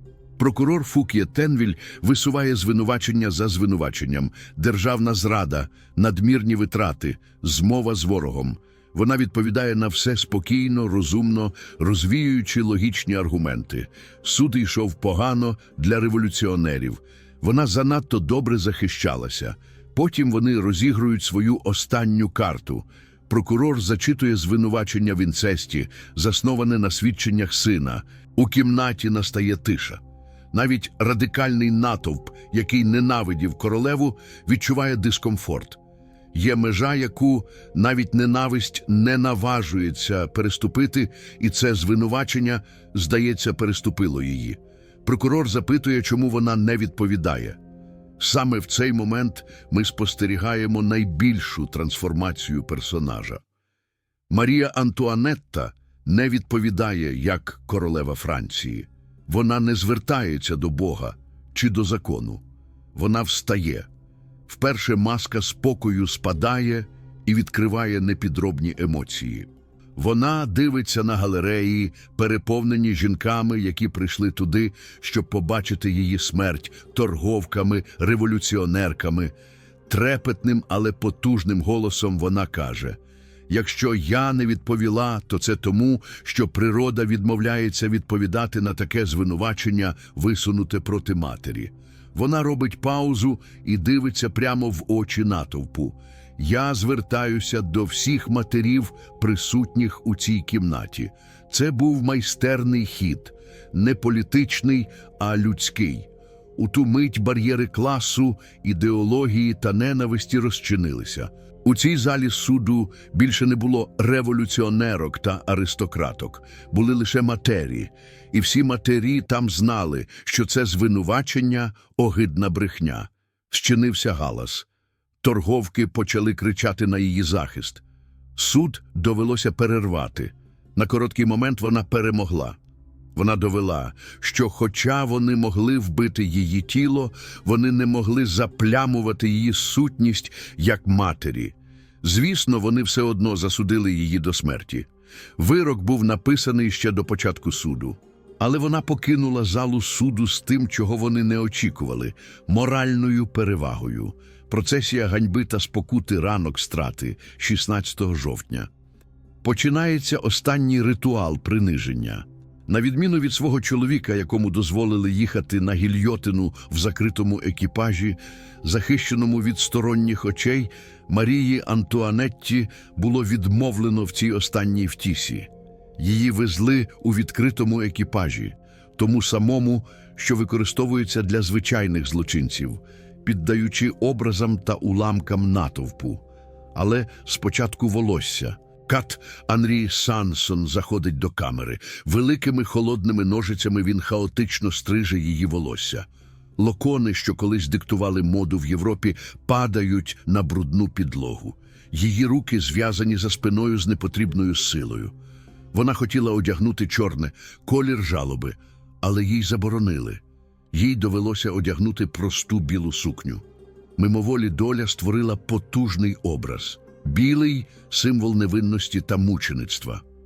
Прокурор Фук'є Тенвіль висуває звинувачення за звинуваченням, державна зрада, надмірні витрати, змова з ворогом. Вона відповідає на все спокійно, розумно, розвіюючи логічні аргументи. Суд йшов погано для революціонерів. Вона занадто добре захищалася. Потім вони розігрують свою останню карту. Прокурор зачитує звинувачення в інцесті, засноване на свідченнях сина. У кімнаті настає тиша. Навіть радикальний натовп, який ненавидів королеву, відчуває дискомфорт. Є межа, яку навіть ненависть не наважується переступити, і це звинувачення, здається, переступило її. Прокурор запитує, чому вона не відповідає. Саме в цей момент ми спостерігаємо найбільшу трансформацію персонажа. Марія Антуанетта не відповідає як королева Франції. Вона не звертається до Бога чи до закону. Вона встає. Вперше маска спокою спадає і відкриває непідробні емоції. Вона дивиться на галереї, переповнені жінками, які прийшли туди, щоб побачити її смерть, торговками, революціонерками. Трепетним, але потужним голосом вона каже: Якщо я не відповіла, то це тому, що природа відмовляється відповідати на таке звинувачення, висунуте проти матері. Вона робить паузу і дивиться прямо в очі натовпу. Я звертаюся до всіх матерів, присутніх у цій кімнаті. Це був майстерний хід, не політичний, а людський. У ту мить бар'єри класу, ідеології та ненависті розчинилися. У цій залі суду більше не було революціонерок та аристократок, були лише матері, і всі матері там знали, що це звинувачення огидна брехня. Щинився галас. Торговки почали кричати на її захист. Суд довелося перервати. На короткий момент вона перемогла. Вона довела, що, хоча вони могли вбити її тіло, вони не могли заплямувати її сутність як матері. Звісно, вони все одно засудили її до смерті. Вирок був написаний ще до початку суду. Але вона покинула залу суду з тим, чого вони не очікували моральною перевагою. Процесія ганьби та спокути ранок страти 16 жовтня. Починається останній ритуал приниження. На відміну від свого чоловіка, якому дозволили їхати на гільйотину в закритому екіпажі, захищеному від сторонніх очей, Марії Антуанетті було відмовлено в цій останній втісі. Її везли у відкритому екіпажі, тому самому, що використовується для звичайних злочинців, піддаючи образам та уламкам натовпу. Але спочатку волосся. Кат Анрі Сансон заходить до камери. Великими холодними ножицями він хаотично стриже її волосся. Локони, що колись диктували моду в Європі, падають на брудну підлогу. Її руки зв'язані за спиною з непотрібною силою. Вона хотіла одягнути чорне, колір жалоби, але їй заборонили. Їй довелося одягнути просту білу сукню. Мимоволі доля створила потужний образ. Білий символ невинності та мучеництва.